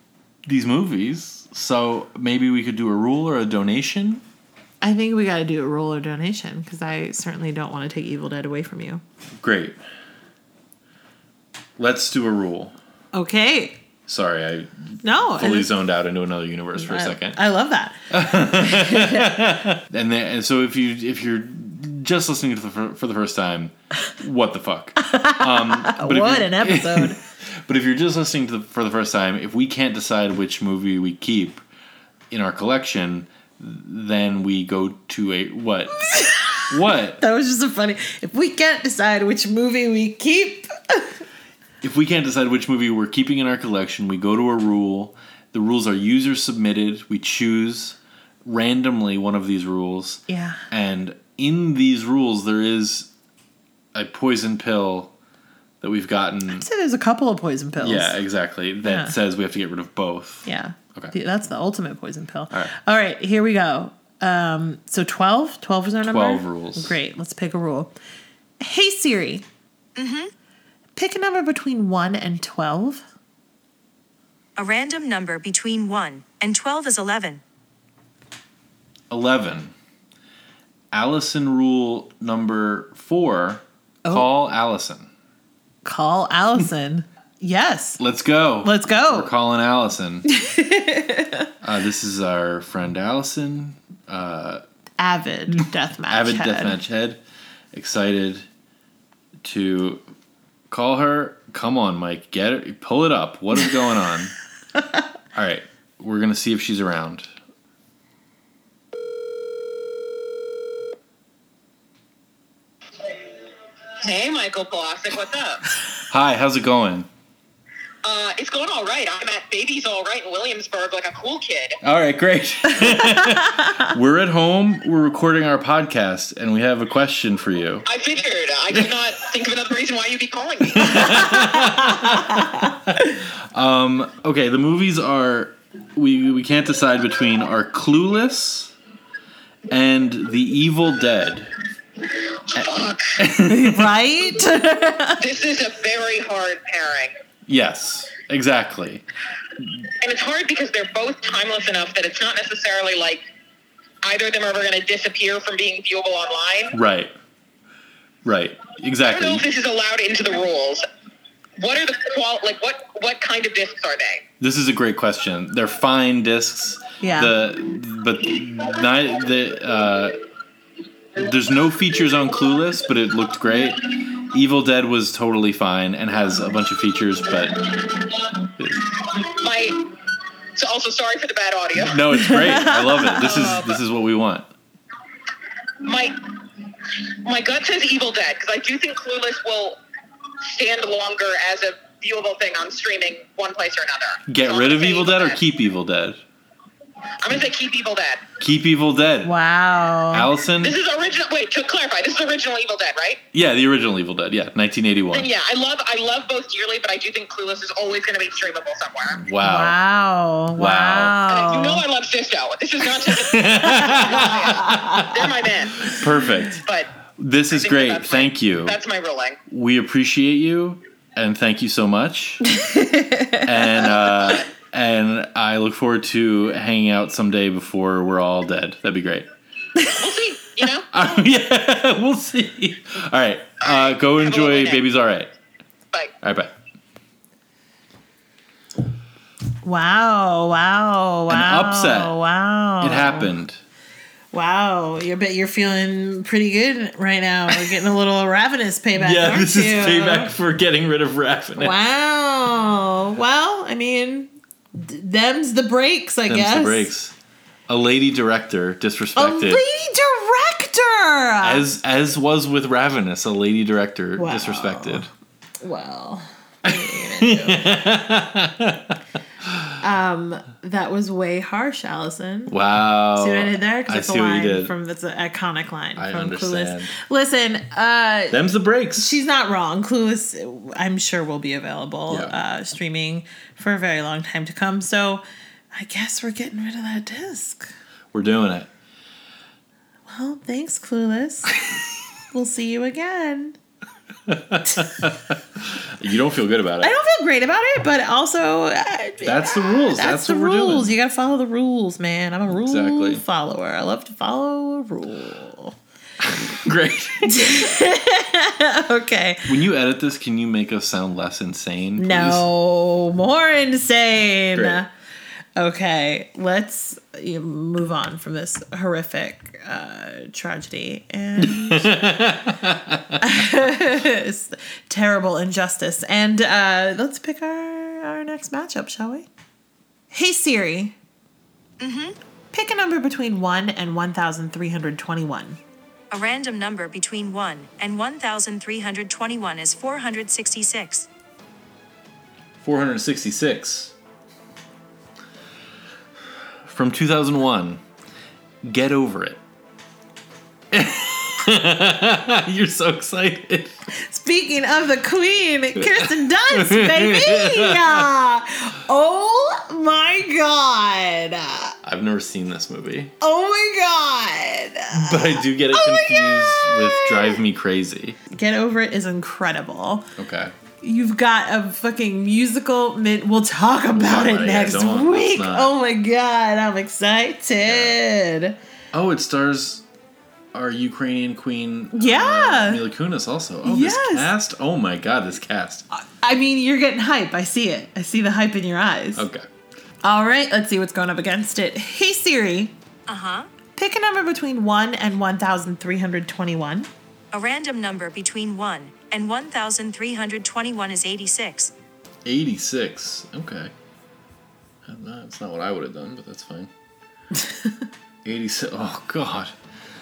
these movies. So maybe we could do a rule or a donation. I think we got to do a rule or donation because I certainly don't want to take Evil Dead away from you. Great. Let's do a rule. Okay. Sorry, I No. fully and zoned out into another universe for a I- second. I love that. And then, and so if you if you're just listening to the for the first time, what the fuck? Um, what an episode. But if you're just listening to the, for the first time, if we can't decide which movie we keep in our collection, then we go to a what? what? That was just a funny. If we can't decide which movie we keep, If we can't decide which movie we're keeping in our collection, we go to a rule. The rules are user submitted. We choose randomly one of these rules. yeah, And in these rules, there is a poison pill that we've gotten. so there's a couple of poison pills. Yeah, exactly. That Yeah. says we have to get rid of both. yeah. Okay. That's the ultimate poison pill. All right. All right, here we go. Um, so 12? 12 is our number? 12 rules. Great, let's pick a rule. Hey Siri. Mm-hmm. Pick a number between 1 and 12. A random number between 1 and 12 is 11. 11. Allison rule number four call Allison. Call Allison. yes. Let's go. Let's go. We're calling Allison. uh, this is our friend Allison, uh, Avid deathmatch. avid head. deathmatch head. Excited to call her. Come on, Mike. Get it. Pull it up. What is going on? All right. We're going to see if she's around. Hey, Michael Polacic, what's up? Hi, how's it going? Uh, it's going all right. I'm at Baby's All Right in Williamsburg like a cool kid. All right, great. we're at home. We're recording our podcast, and we have a question for you. I figured. I could not think of another reason why you'd be calling me. Um, okay, the movies are we we can't decide between are Clueless and The Evil Dead. Fuck. right? this is a very hard pairing. Yes, exactly. And it's hard because they're both timeless enough that it's not necessarily like either of them are ever going to disappear from being viewable online. Right. Right. Exactly. I don't know Exactly. if this is allowed into the rules. What are the qual like what what kind of discs are they? This is a great question. They're fine discs. Yeah. The but not the uh, there's no features on Clueless, but it looked great. Evil Dead was totally fine and has a bunch of features, but My so also sorry for the bad audio. no, it's great. I love it. This is uh, this is what we want. My my gut says Evil Dead because I do think Clueless will stand longer as a viewable thing on streaming one place or another. Get So rid of Evil Dead or keep Evil Dead? I'm gonna say keep Evil Dead. Keep Evil Dead. wow. Allison? This is original. Wait, to clarify, this is original Evil Dead, right? Yeah, the original Evil Dead. Yeah, Then 1981. yeah, I love I love both dearly, but I do think Clueless is always going to be streamable somewhere. Wow. Wow. Wow. And you know I love Sisto. This is not just they're my men, Perfect. but This is think great. that's my- Thank you. that's my ruling. we appreciate you and thank you so much and uh, and i look forward to hanging out someday before we're all dead that'd be great We'll see. You know, um, yeah we'll see all right uh, go Have enjoy lovely baby's all right bye. all right bye Wow. Wow. Wow. An upset. Oh, wow. it happened Wow. You bet you're feeling pretty good right now. We're getting a little ravenous payback. yeah aren't this is you? payback for getting rid of Ravenous. Wow. Well, I mean, d- them's the breaks, I Them's guess. the breaks a lady director disrespected. A lady director. as as was with ravenous a lady director Wow. disrespected well. um, that was way harsh, Allison. wow See what I did there? Because I it's a see you line did. from that's an iconic line I from understand. Clueless. Listen, uh, Them's the breaks. she's not wrong. Clueless, I'm sure, will be available Yeah. uh, streaming for a very long time to come. So, I guess we're getting rid of that disc. We're doing it. Well, thanks, Clueless. we'll see you again. You don't feel good about it. I don't feel great about it, but also uh, That's the rules. That's, That's the rules. You gotta follow the rules, man. I'm a rule Exactly. follower. I love to follow a rule. Great. Okay. when you edit this, can you make us sound less insane? please? No, more insane. Great. Okay, let's uh, move on from this horrific uh, tragedy and terrible injustice. And uh, let's pick our, our next matchup, shall we? Hey Siri. Mm-hmm. Pick a number between 1 and 1,321. A random number between 1 and 1,321 is 466. 466. From 2001. Get over it. You're so excited. Speaking of the queen, Kirsten Dunst, baby! Oh my god! I've never seen this movie, Oh my god! but I do get it Oh confused with Drive Me Crazy. Get Over It is incredible. Okay. You've got a fucking musical. Min- we'll talk about about it it, yeah, next week. Oh my god, I'm excited. Oh, it stars our Ukrainian queen. Yeah. uh, Mila Kunis also. Oh, Yes. this cast. Oh my god, this cast. I mean, you're getting hype. I see it. I see the hype in your eyes. Okay. All right, let's see what's going up against it. Hey Siri, Uh huh. pick a number between 1 and 1,321. A random number between 1 and 1,321 is 86. 86. Okay. That's not what I would have done, but that's fine. 86. Oh, God.